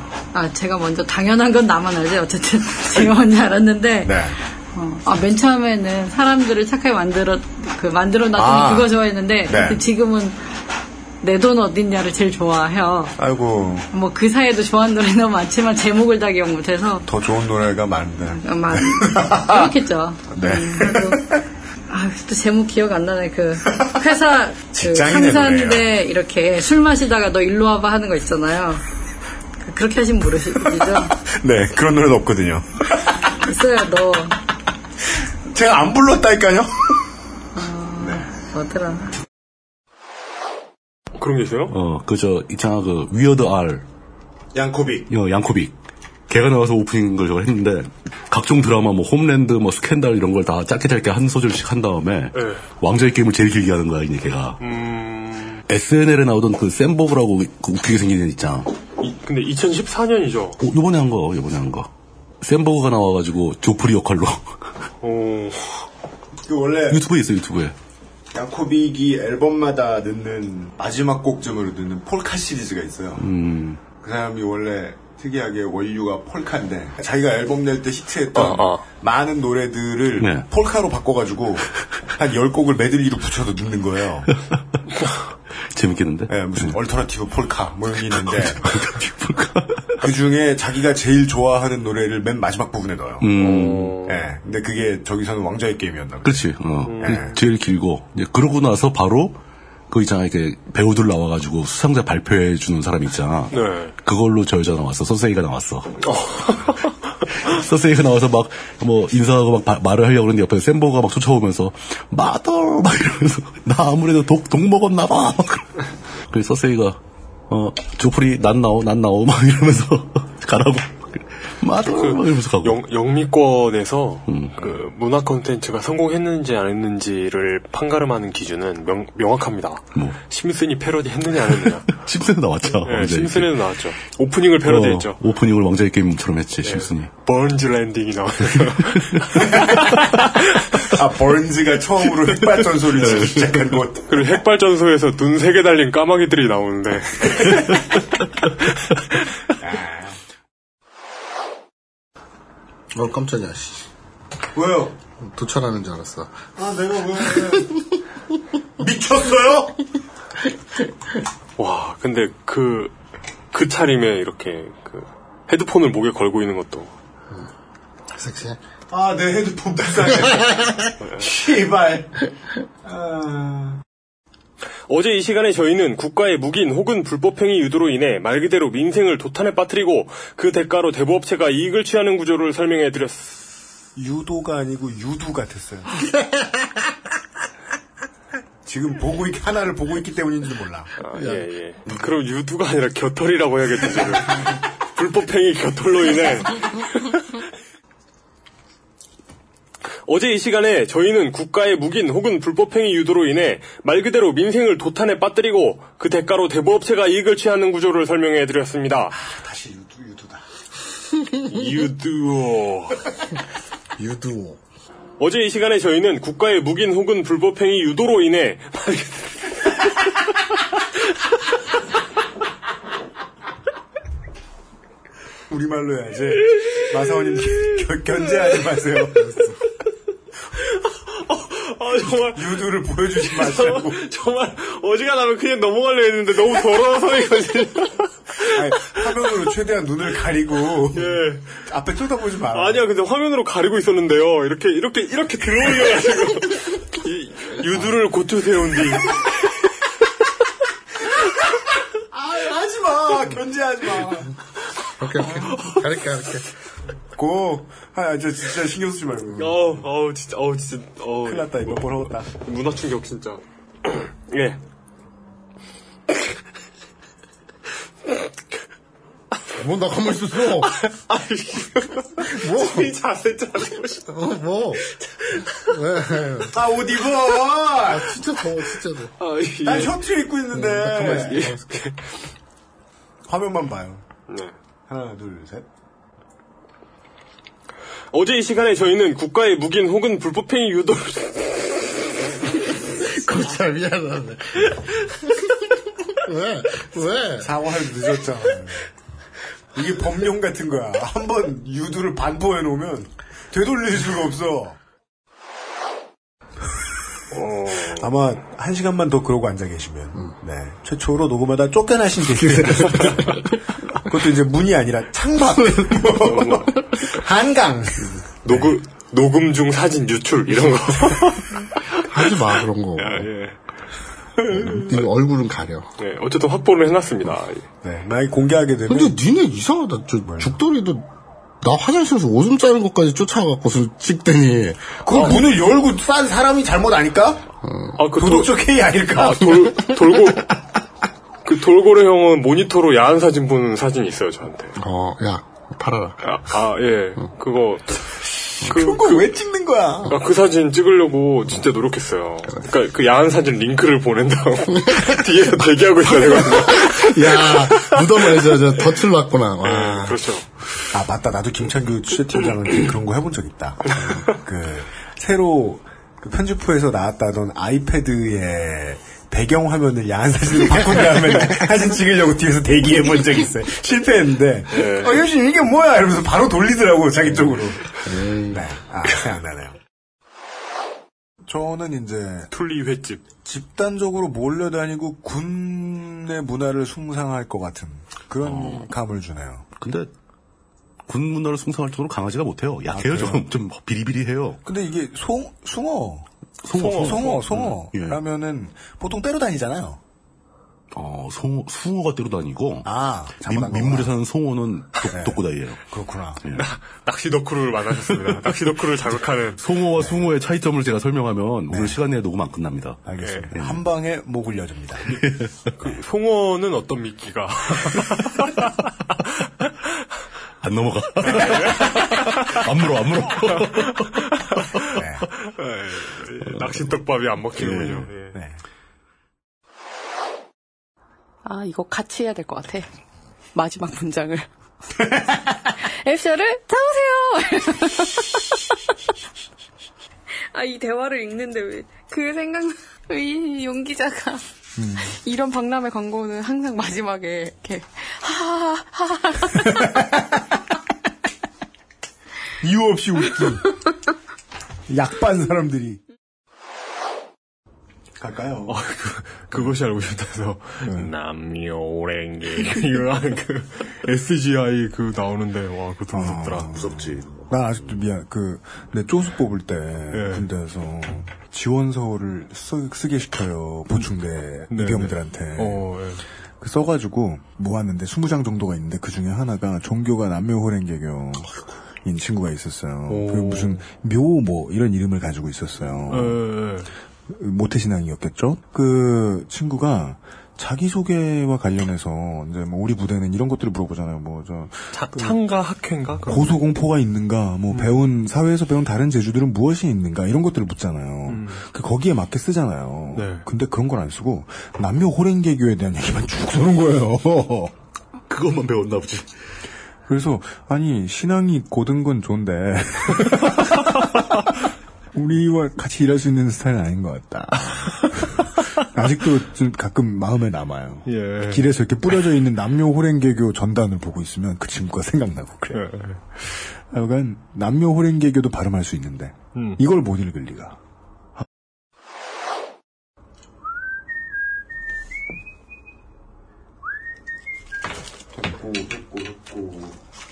아, 제가 먼저 당연한 건 나만 알지. 어쨌든 제가 먼저 알았는데. 네. 어, 아, 맨 처음에는 사람들을 착하게 만들어, 그, 만들어 놨더니 아. 그거 좋아했는데. 네. 근데 지금은 내 돈 어딨냐를 제일 좋아해요. 아이고 뭐 그 사이에도 좋아하는 노래 너무 많지만 제목을 다 기억 못해서. 더 좋은 노래가 많네. 아마 그렇겠죠. 네. 음. 아, 또 제목 기억 안 나네. 그 회사 그 직장인의 상사인데 이렇게 술 마시다가 너 일로 와봐 하는 거 있잖아요. 그- 그렇게 하시면 모르시죠? 네 그런 노래는 없거든요. 있어요, 너 제가 안 불렀다니까요. 아, 뭐더라? 그런 게 있어요? 어, 그저 있잖아 그 위어드 알. 양코빅. 어, 양코빅. 걔가 나와서 오프닝을 저걸 했는데 각종 드라마 뭐 홈랜드 뭐 스캔들 이런 걸 다 짧게 짧게 한 소절씩 한 다음에 예. 왕자의 게임을 제일 길게 하는 거야, 이 걔가. 음. SNL에 나오던 그 샘버그라고 그 웃기게 생긴 애 있잖아. 이- 근데 2014년이죠. 어, 요번에 한 거, 요번에 한 거. 샘버그가 나와가지고 조프리 역할로 어. 그 원래 유튜브에 있어 유튜브에. 양코빅이 앨범마다 넣는 마지막 곡점으로 넣는 폴카 시리즈가 있어요. 음. 그 사람이 원래 특이하게 원류가 폴카인데 자기가 앨범 낼 때 히트했던 많은 노래들을 어, 네. 폴카로 바꿔가지고 한 10곡을 메들리로 붙여서 넣는 거예요. 재밌겠는데? 예, 무슨 얼터너티브 폴카 뭐 이런 게 있는데 그 중에 자기가 제일 좋아하는 노래를 맨 마지막 부분에 넣어요. 음. 예, 근데 그게 저기서는 왕자의 게임이었나 봐요. 그렇지. 어. 음. 네. 그 제일 길고. 이제 그러고 나서 바로 그 있잖아 이렇게 배우들 나와가지고 수상자 발표해 주는 사람 있잖아. 네. 그걸로 저 여자 나왔어. 서세이가 나왔어. 서세이가 나와서 막 뭐 인사하고 막 바- 말을 하려고 그러는데 옆에 샘버가 막 쫓아오면서 마더 막 이러면서 나 아무래도 독, 독 먹었나 봐. 막 그래. 그래서 서세이가 어 조프리 난 나오 난 나오 막 이러면서 가라고. 마더 막 이러면서 가고. 음. 영, 영미권에서 그 문화 콘텐츠가 성공했는지 안 했는지를 판가름하는 기준은 명, 명확합니다. 심슨이 패러디 했느냐 안 했느냐. 뭐? 심슨에 나왔죠. 네, 이제. 심슨에도 나왔죠. 오프닝을 패러디했죠. 네. 어, 오프닝을 왕자의 게임처럼 했지, 심슨이. 번즈 랜딩이 나왔어요. 아, 번즈가 처음으로 핵발전 소리를 네. 지기 시작한 것. 그리고 핵발전소에서 눈 세 개 달린 까마귀들이 나오는데. 뭘 깜짝이야, 씨. 왜요? 도착하는 줄 알았어. 아, 내가 왜. 미쳤어요? 와, 근데 그, 그 차림에 이렇게 그 헤드폰을 목에 걸고 있는 것도. 섹시해. 아, 내 헤드폰 불쌍해. 씨발. 아... 어제 이 시간에 저희는 국가의 무긴 혹은 불법행위 유도로 인해 말 그대로 민생을 도탄에 빠뜨리고 그 대가로 대부업체가 이익을 취하는 구조를 설명해 드렸습 유도가 아니고 유두 같았어요. 지금 보고 있, 하나를 보고 있기 때문인지도 몰라. 예, 예. 그럼 유두가 아니라 겨털이라고 해야겠지, 지금. 불법행위 겨털로 인해. 어제 이 시간에 저희는 국가의 무긴 혹은 불법행위 유도로 인해 말 그대로 민생을 도탄에 빠뜨리고 그 대가로 대부업체가 이익을 취하는 구조를 설명해 드렸습니다. 아, 다시 유두, 유두다. 유두오. 유두. 어제 이 시간에 저희는 국가의 무긴 혹은 불법행위 유도로 인해 말 그대로 우리말로 해야지. 마사오님 견- 견제하지 마세요. 아, 정말. 유두를 보여주지 마시고. 정말, 어지간하면 그냥 넘어가려 했는데 너무 더러워서 이거지. 아니, 화면으로 최대한 눈을 가리고. 앞에 쳐다보지 마. 예. 아니야, 근데 화면으로 가리고 있었는데요. 이렇게, 이렇게, 이렇게 들어올려가지고. 이 유두를 고쳐 세운 뒤. 아, 하지 마. 견제하지 마. 오케이, 오케이. 가릴게, 가릴게. 고. 아, 저 진짜 신경 쓰지 말고. 어우, 어우, 진짜, 어우, 진짜, 어우. 큰일 났다, 이거 벌어졌다. 문화 충격, 진짜. 예. 뭐, 나 가만히 있었어. 뭐? 자세 자르고 싶다. 어, 뭐? 왜? 아, 옷 입어! 아, 진짜 더워, 진짜 더워. 아, 이- 난 셔츠 입고 있는데. 음, 나 가만히 있을게, 가만히 화면만 봐요. 네. 하나, 둘, 셋. 어제 이 시간에 저희는 국가의 무긴 혹은 불법행위 유도를. 진짜 미안하네. 왜? 왜? 사과할 늦었잖아. 이게 법령 같은 거야. 한 번 유두를 반포해 놓으면 되돌릴 수가 없어. 어. 아마 한 시간만 더 그러고 앉아 계시면 네 최초로 녹음하다 쫓겨나신 게있어요 그것도 이제 문이 아니라 창밖 한강 녹음, 녹음 중 사진 유출, 이런 거. 하지 마 그런 거. 아, 예. 네 얼굴은 가려. 네, 어쨌든 확보를 해놨습니다. 아, 네, 만약 공개하게 되면. 근데 니네 이상하다. 저 죽돌이도 나 화장실에서 오줌 싸는 것까지 쫓아가갖고서 찍더니 그 문을 열고 싼 사람이 잘못 아닐까? 아, 그 도덕적 회의 아닐까? 아, 돌, 돌고, 그 돌고래 형은 모니터로 야한 사진 보는 사진이 있어요, 저한테. 어, 야, 팔아라. 아, 아, 예. 그거. 그, 그걸 왜 찍는 거야? 아, 그 사진 찍으려고 진짜 노력했어요. 그니까 그 야한 사진 링크를 보낸 다음 뒤에서 대기하고 있어야 되거든요. 야, 무덤에 저, 저 덫을 놨구나. 와. 그렇죠. 아 맞다 나도 김창규 취재팀장한테 그런 거 해본 적 있다. 그 새로 그 편집부에서 나왔다던 아이패드의 배경 화면을 야한 사진으로 바꾼 다음에 사진 찍으려고 뒤에서 대기해 본 적 있어요. 실패했는데 예. 어 요즘 이게 뭐야 이러면서 바로 돌리더라고 자기 쪽으로. 네. 아 생각나네요. 저는 이제 툴리 횟집 집단적으로 몰려다니고 군의 문화를 숭상할 것 같은 그런 감을 주네요. 근데 군 문화를 숭상할 정도로 강하지가 못해요. 약해요, 아, 그래요? 좀. 좀 비리비리해요. 근데 이게 송, 숭어. 송어, 송어, 송어, 송어. 송어. 예. 라면은 보통 때로 다니잖아요. 어, 송, 숭어가 때로 다니고. 아, 민, 잘못한 민물에 사는 송어는 독, 독고다이에요. 예. 그렇구나. 아, 네. 낚시 덕후를 만나셨습니다. 낚시 덕후를 자극하는. 네. 송어와 숭어의 차이점을 제가 설명하면 오늘 시간 내에 녹음 안 끝납니다. 알겠습니다. 예. 한 방에 목을 여줍니다. 그 송어는 어떤 미끼가? 안 넘어가. 안 물어, 안 물어. 예, 낚시 떡밥이 안 먹히는군요. 예. 네. 아, 이거 같이 해야 될 것 같아. 마지막 문장을. 앱샤를 잡으세요! 아, 이 대화를 읽는데 왜, 그 생각, 이 용기자가. 음. 이런 박람회 광고는 항상 마지막에 이렇게 하하하하 이유 없이 웃기. 약반 사람들이. 갈까요? 어, 그것이 알고 싶다서 남녀오랭이 이거 하는 그 SGI 그 나오는데 와 그것도 무섭더라 무섭지 난 아직도 미안, 그, 내 쪼수 뽑을 때, 예. 군대에서 지원서를 쓰, 쓰게 시켜요. 보충대 네, 이병들한테. 어, 그 써가지고 모았는데 20장 정도가 있는데 그 중에 하나가 종교가 남묘호랭개교. 아, 네. 인 친구가 있었어요. 그 무슨 묘 뭐 이런 이름을 가지고 있었어요. 모태신앙이었겠죠? 그 친구가 자기소개와 관련해서 이제 뭐 우리 부대는 이런 것들을 물어보잖아요. 뭐저 자, 그 창가 학회인가? 그러니까. 고소공포가 있는가, 음. 뭐 배운 사회에서 배운 다른 재주들은 무엇이 있는가 이런 것들을 묻잖아요. 음. 그 거기에 맞게 쓰잖아요. 네. 근데 그런 건 안 쓰고 남녀 호랭개교에 대한 얘기만 쭉 쓰는 거예요. 그것만 배웠나 보지. 그래서 아니 신앙이 고든 건 좋은데 우리와 같이 일할 수 있는 스타일은 아닌 것 같다. 아직도 좀 가끔 마음에 남아요. 네. 예. 길에서 이렇게 뿌려져 있는 남녀 호랭개교 전단을 보고 있으면 그 친구가 생각나고 그래요. 하여간 남녀 호랭개교도 발음할 수 있는데 음. 이걸 못 읽을 리가.